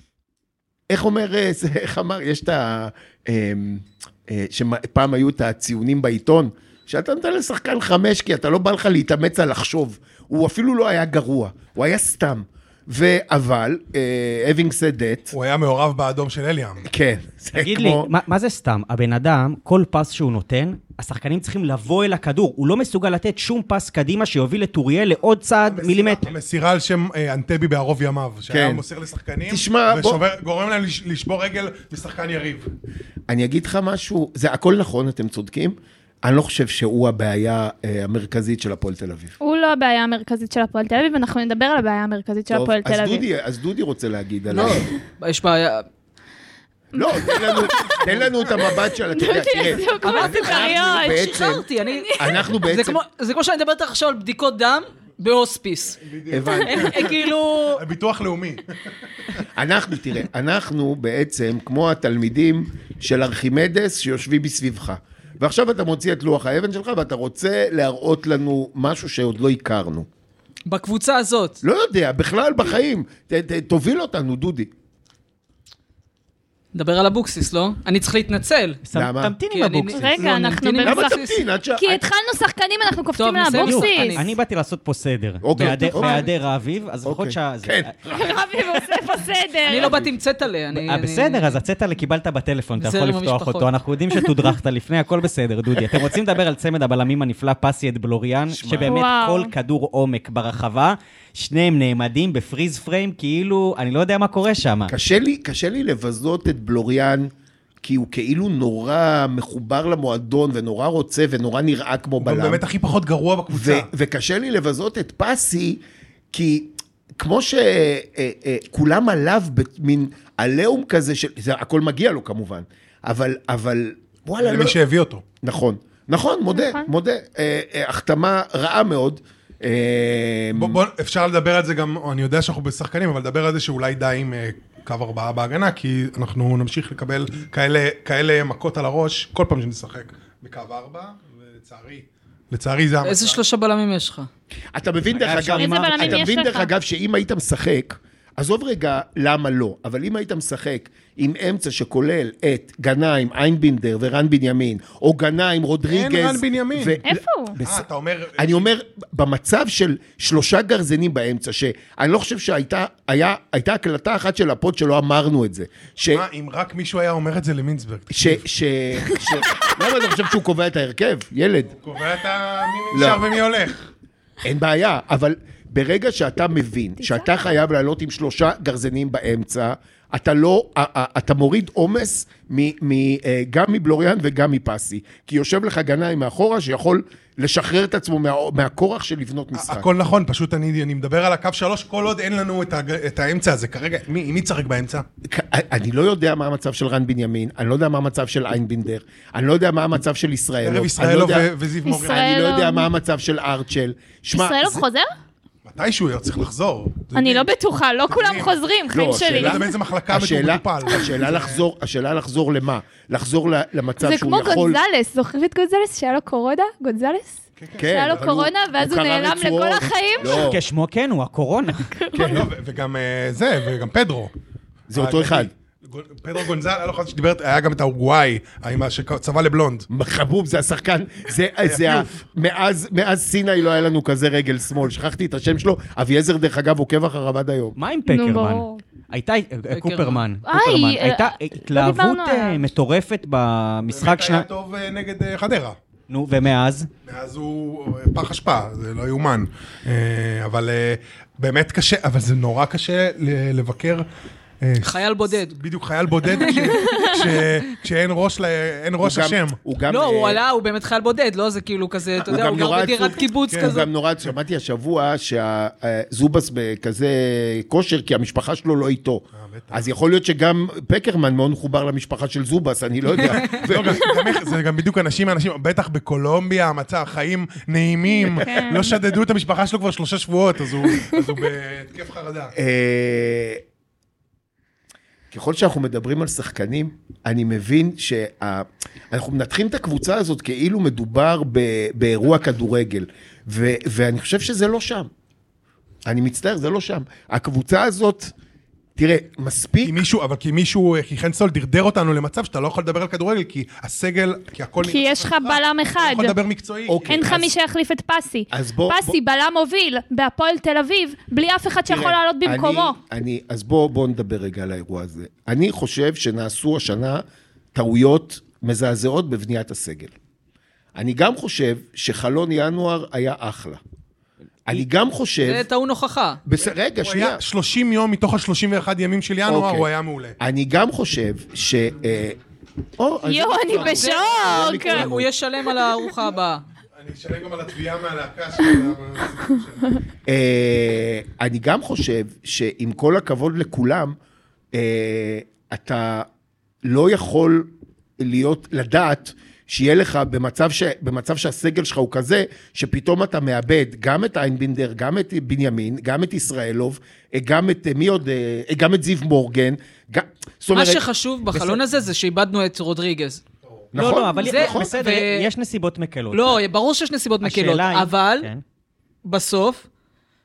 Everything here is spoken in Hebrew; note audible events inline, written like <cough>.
איך אומר, אה, זה- איך אמר, יש את ה... אה, אה, שפעם היו את הציונים בעיתון, שאתה נותן לשחקן חמש, כי אתה לא בא לך להתאמץ על לחשוב. הוא אפילו לא היה גרוע, הוא היה סתם. ו- אבל, אה, having said that, הוא היה מעורב באדום של אליאם. כן, זה כמו... תגיד לי, מה, מה זה סתם? הבן אדם, כל פס שהוא נותן, השחקנים צריכים לבוא אל הכדור. הוא לא מסוגל לתת שום פס קדימה שיוביל את אוריאל לעוד צעד מילימטר. המסירה על שם אה, אנטבי בערוב ימיו, שהיה כן. מוסר לשחקנים, תשמע, בוא- וגורם להם לש- לשבור רגל משחקן יריב. אני אגיד לך משהו, זה הכל נכון, אתם צודקים. אני לא חושב שהוא הבעיה אה, המרכזית של הפועל תל אביב. הוא לא הבעיה המרכזית של הפועל תל אביב, אנחנו נדבר על הבעיה המרכזית של טוב, הפועל תל אז <laughs> אביב. דודי, אז דודי רוצה להגיד לא, עליו. יש בעיה... לא, תן לנו- תן לנו את המבט של... דודי, תראה, תראה, זה אוקיי. כמו אמרתי לך, זכריות. בעצם- שחררתי, אני... אנחנו זה בעצם... כמו- זה כמו שאני מדברת עכשיו על בדיקות דם בהוספיס. הבנתי. כאילו... ביטוח לאומי. אנחנו, תראה, אנחנו בעצם כמו התלמידים של ארכימדס שיושבים מסביבך. ועכשיו אתה מוציא את לוח האבן שלך ואתה רוצה להראות לנו משהו שעוד לא הכרנו. בקבוצה הזאת. לא יודע, בכלל בחיים. ת, ת, תוביל אותנו, דודי. נדבר על אבוקסיס, לא? אני צריך להתנצל. למה? תמתין כי עם אני- הבוקסיס. רגע, לא, אנחנו נמתין עם למה במשחק- תמתין עד ש... כי התחלנו שחקנים, אנחנו קופצים טוב, נסיים. לאבוקסיס. אני- אני באתי לעשות פה סדר. אוקיי, בהיעדר- אוקיי. בהיעדר האביב, אז לפחות אוקיי, שה... כן. <laughs> רבי עושה פה סדר. אני לא באתי עם צטלה, אני... אה, אני- בסדר, אז הצטלה קיבלת בטלפון, אתה בסדר יכול עם לפתוח המשפחות. אותו. אנחנו יודעים שתודרכת לפני, הכל בסדר, דודי. אתם רוצים לדבר על צמד הבלמים הנפלא, פסי את בלוריאן, שבאמת וואו. כל כדור עומק ברחבה, שניהם נעמדים בפריז פריים, כאילו, אני לא יודע מה קורה שם. קשה לי, קשה לי לבזות את בלוריאן, כי הוא כאילו נורא מחובר למועדון ונורא רוצה ונורא נראה כמו הוא בלם. באמת הכי פחות גרוע בקבוצה. ו- וקשה לי לבזות את פסי, כי כמו אה, שכולם עליו במין עליהום כזה, של, זה הכל מגיע לו כמובן, אבל, אבל וואלה, לא, למי שהביא אותו. נכון, נכון, מודה, נכון. מודה, אה, אה, החתמה רעה מאוד. אה, בוא, בוא, אפשר לדבר על זה גם, אני יודע שאנחנו בשחקנים, אבל לדבר על זה שאולי די עם אה, קו ארבעה בהגנה, כי אנחנו נמשיך לקבל כאלה, כאלה מכות על הראש כל פעם שנשחק בקו ארבע, ולצערי, לצערי זה המצב. איזה שלושה בלמים יש לך? אתה מבין דרך אפשר אגב, עם איזה בלמים אתה יש מבין דרך לך? אגב שאם היית משחק, עזוב רגע למה לא, אבל אם היית משחק עם אמצע שכולל את גנאים, איינבינדר ורן בנימין, או גנאים, רודריגז. רן בנימין. איפה הוא? אה, אתה אומר, אני אומר, במצב של שלושה גרזנים באמצע, שאני לא חושב שהייתה היה, הייתה הקלטה אחת של הפוד שלא אמרנו את זה. ש... מה, אם רק מישהו היה אומר את זה למינסברג, <laughs> ש... ש... ש... למה אתה חושב שהוא קובע את ההרכב? ילד. קובע את ה- מי לא. נשאר ומי הולך. אין בעיה, אבל ברגע שאתה מבין שאתה חייב לעלות עם שלושה גרזנים באמצע, אתה לא, א- א- אתה מוריד עומס מ- מ- אה, גם מבלוריאן וגם מפסי. כי יושב לך גנאי מאחורה שיכול לשחרר את עצמו מה, מהכורח של לבנות <laughs> משחק. הכל נכון, פשוט אני אני מדבר על הקו שלוש, כל עוד אין לנו את הג- את האמצע הזה. כרגע, מי עם מי צחק באמצע? כ- אני אה, לא יודע מה המצב של רן בנימין, אני לא יודע מה המצב של איינבינדר, אני לא יודע מה המצב של ישראלו. ערב אני ישראלו לא יודע- ו- וזיו מורי. ישראל- לא אני לא יודע מה המצב של ארצ'ל. שמע, ישראלוב זה- חוזר? מתישהו הוא צריך לחזור. זה אני לא בדיוק. בטוחה, לא כולם חוזרים, חיים לא, שלי. השאלה זה באיזה מחלקה בדיוק השאלה, מטופל. השאלה לחזור, השאלה לחזור למה? לחזור ל- למצב זה כמו שהוא יכול... גונזלס, זוכרים את גונזלס שהיה לו קורונה? גונזלס? כן, שהיה לו אבל קורונה, ואז הוא קרע נעלם רצועות. לכל החיים? לא, כשמו כן הוא, הקורונה. כן, לא, ו- וגם אה, זה, וגם פדרו. זה אה, אותו אחד. כן. גול- פדרו גונזל, היה לו אחד שדיבר, היה גם את האורוגוואי, עם ה- שצבע לבלונד. חבוב זה השחקן, זה, אה, זה ה... מאז, מאז סיני לא היה לנו כזה רגל שמאל, שכחתי את השם שלו, אביעזר דרך אגב עוקב אחריו עד היום. מה עם פקרמן? ברור. הייתה, אה, קופרמן, איי, קופרמן. אה, הייתה לא התלהבות דיברנו אה, עליו. מטורפת במשחק באמת שלה. היה טוב אה, נגד אה, חדרה. נו, ומאז? מאז הוא אה, פח אשפה, זה לא יאומן. אה, אבל אה, באמת קשה, אבל זה נורא קשה ל- לבקר. אה, חייל בודד. בדיוק, חייל בודד, כש- כש- כשאין ראש ל- אין ראש הוא גם- השם. הוא גם... לא, הוא אה, עלה, הוא באמת חייל בודד, לא? זה כאילו כזה, אתה הוא יודע, גם הוא גר נורא בדירת עצוב. קיבוץ כן, הוא כזה. גם נורא, שמעתי השבוע שהזובס בכזה כושר, כי המשפחה שלו לא איתו. אז יכול להיות שגם פקרמן מאוד מחובר למשפחה של זובס, אני לא <laughs> יודע. ו- לא, גם- גם איך- זה גם בדיוק אנשים, אנשים, בטח בקולומביה, המצב, חיים נעימים, כן. לא שדדו את המשפחה שלו כבר שלושה שבועות, אז הוא אז הוא בהתקף חרדה. אה, ככל שאנחנו מדברים על שחקנים, אני מבין שאנחנו מנתחים את הקבוצה הזאת כאילו מדובר ב- באירוע כדורגל, ו- ואני חושב שזה לא שם. אני מצטער, זה לא שם. הקבוצה הזאת תראה, מספיק... כי מישהו, אבל כי מישהו, כי חנסול דרדר אותנו למצב שאתה לא יכול לדבר על כדורגל, כי הסגל, כי הכל... לא כי נראה יש לך סביבך, אה, בלם אתה אחד. לא יכול לדבר מקצועי. אוקיי. אין לך אז- מי שיחליף את פסי. אז בוא- פסי בלם מוביל בהפועל תל אביב, בלי אף אחד שיכול תראה, לעלות במקומו. אני, אני, אז בואו בוא נדבר רגע על האירוע הזה. אני חושב שנעשו השנה טעויות מזעזעות בבניית הסגל. אני גם חושב שחלון ינואר היה אחלה. אני גם חושב... זה טעון הוכחה. בס... רגע, הוא שנייה. היה 30 יום מתוך ה-31 ימים של ינואר, אוקיי. הוא היה מעולה. אני גם חושב ש... אה, או, אז- יואו, אני בשוק! כן. הוא- הוא ישלם על הארוחה <laughs> הבאה. אני אשלם גם על התביעה מהלהקה של... אה, אני גם חושב שעם כל הכבוד לכולם, אה, אתה לא יכול להיות, לדעת שיהיה לך במצב, ש, במצב שהסגל שלך הוא כזה, שפתאום אתה מאבד גם את איינבינדר, גם את בנימין, גם את ישראלוב, אה, גם את, אה, מי עוד, אה, אה, גם את זיו מורגן. גם, זאת מה אומרת, שחשוב בחלון הזה זה שאיבדנו את רודריגז. לא, לא, אבל זה- נכון, בסדר, ו- יש נסיבות מקלות. לא, ברור שיש נסיבות מקלות, השאלה היא- אבל כן. בסוף,